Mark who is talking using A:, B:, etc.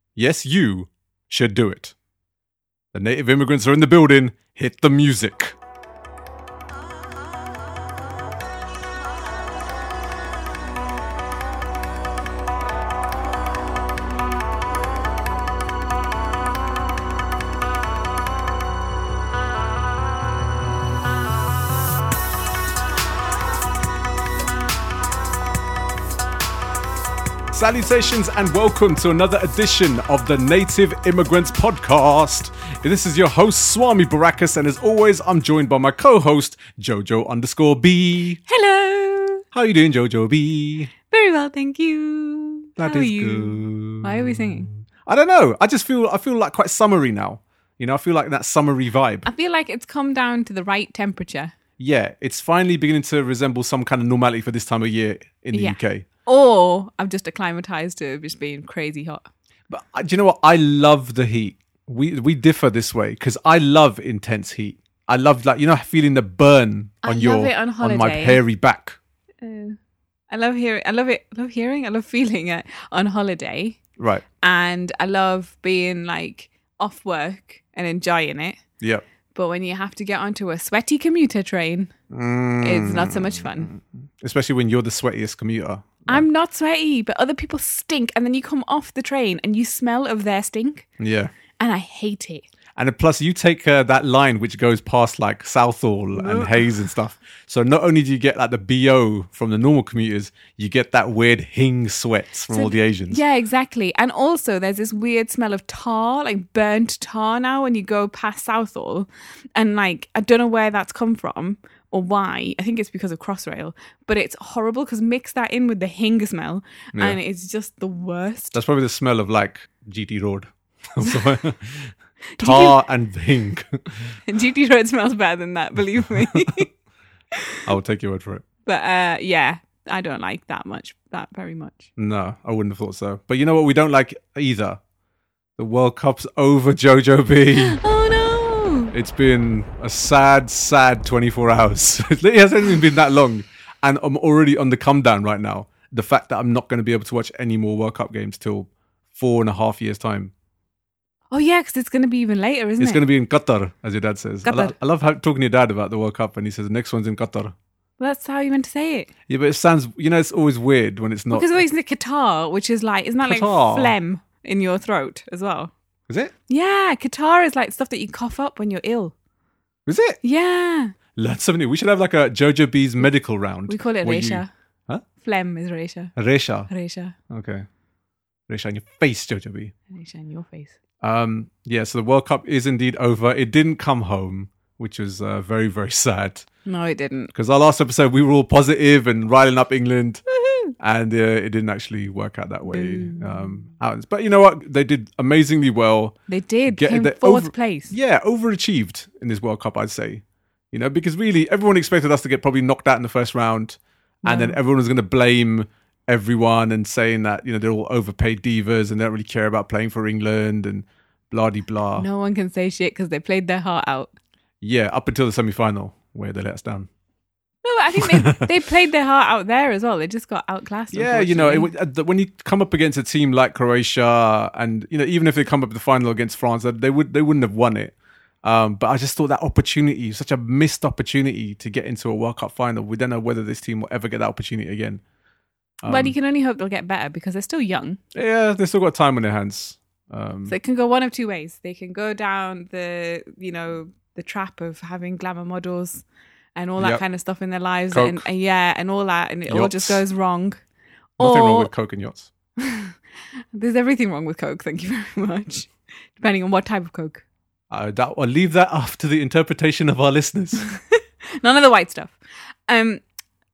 A: yes, you, should do it. The Native Immigrants are in the building. Hit the music. Salutations and welcome to another edition of the Native Immigrants Podcast. This is your host, Swami Barakas, and as always, I'm joined by my co-host, Jojo underscore B.
B: Hello.
A: How you doing, Jojo B?
B: Very well, thank you.
A: That
B: How
A: is
B: are you?
A: good.
B: Why are we singing?
A: I don't know. I just feel I feel like quite summery now. You know, I feel like that summery vibe.
B: I feel like it's come down to the right temperature.
A: Yeah, it's finally beginning to resemble some kind of normality for this time of year in the
B: Yeah.
A: UK.
B: Or I'm just acclimatized to it just being crazy hot.
A: But uh, do you know what? I love the heat. We we differ this way because I love intense heat. I love like you know feeling the burn
B: I
A: on
B: love
A: your
B: it on
A: on my
B: holiday.
A: hairy back.
B: Uh, I love hearing I love it love hearing, I love feeling it on holiday.
A: Right.
B: And I love being like off work and enjoying it.
A: Yeah.
B: But when you have to get onto a sweaty commuter train, it's not so much
A: Mm,
B: fun.
A: Especially when you're the sweatiest commuter.
B: I'm not sweaty, but other people stink and then you come off the train and you smell of their stink.
A: Yeah.
B: and I hate it.
A: And plus, you take uh, that line which goes past like Southall and Hayes and stuff. So not only do you get like the bo from the normal commuters, you get that weird hing sweats from all the Asians.
B: Yeah, exactly. And also, there's this weird smell of tar, like burnt tar now when you go past Southall. And like, I don't know where that's come from or why. I think it's because of Crossrail, but it's horrible because mix that in with the hing smell and it's just the worst.
A: That's probably the smell of like GT Road. So- Tar and hing.
B: GT Road smells better than that, believe me.
A: I will take your word for it.
B: but uh, yeah, I don't like that much, that very much.
A: No, I wouldn't have thought so. But you know what? We don't like either. The World Cup's over, Jojo B.
B: Oh no!
A: It's been a sad, sad 24 hours. it hasn't even been that long. And I'm already on the come down right now. The fact that I'm not going to be able to watch any more World Cup games till four and a half years' time.
B: Oh yeah, because it's going to be even later, isn't
A: It's
B: it?
A: going to be in Qatar, as your dad says. I, lo-
B: Qatar.
A: I love how, talking to your dad about the World Cup, and he says the next one's in Qatar.
B: That's how you meant to say it.
A: Yeah, but it sounds, you know, it's always weird when it's not.
B: Because always the Qatar, which is like, isn't that
A: Qatar.
B: like phlegm in your throat as well?
A: Is it?
B: Yeah, Qatar is like stuff that you cough up when you're ill.
A: Is it?
B: Yeah,
A: Learn something new. We should have like a Jojo B's medical round.
B: we call it
A: where
B: Resha.
A: Huh?
B: Phlegm is Resha.
A: You... Resha.
B: Resha.
A: Okay. Resha in your face, Jojo B.
B: Resha in your face.
A: Um, yeah, so the World Cup is indeed over. It didn't come home, which was uh, very, very sad.
B: No, it didn't.
A: Because our last episode, we were all positive and riling up England, and uh, it didn't actually work out that way. Um, out- but you know what? They did amazingly well.
B: They did.
A: Get-
B: came
A: they-
B: fourth
A: over-
B: place.
A: Yeah, overachieved in this World Cup, I'd say. You know, because really, everyone expected us to get probably knocked out in the first round, and then everyone was going to blame everyone and saying that you know they're all overpaid divas and they don't really care about playing for England and blah de blah.
B: No one can say shit because they played their heart out.
A: Yeah, up until the semi final where they let us down.
B: No, but I think they, they played their heart out there as well. They just got outclassed.
A: Yeah, you know, it,
B: unfortunately.
A: w- uh, the- when you come up against a team like Croatia, and you know, even if they come up to the final against France, uh, they- they would they wouldn't have won it. Um, but I just thought that opportunity, such a missed opportunity to get into a World Cup final. We don't know whether this team will ever get that opportunity again.
B: but
A: um,
B: you can only hope they'll get better because they're still young.
A: Yeah, they still got time on their hands. Um,
B: So it can go one of two ways. They can go down the, you know, the trap of having glamour models and all that
A: Yep.
B: kind of stuff in their lives,
A: Coke.
B: and, and yeah, and all that, and it all just
A: Yachts.
B: goes wrong.
A: nothing
B: or
A: wrong with Coke and yachts.
B: there's everything wrong with coke. Thank you very much. Depending on what type of coke,
A: Uh, that, I'll leave that up to the interpretation of our listeners.
B: none of the white stuff. Um,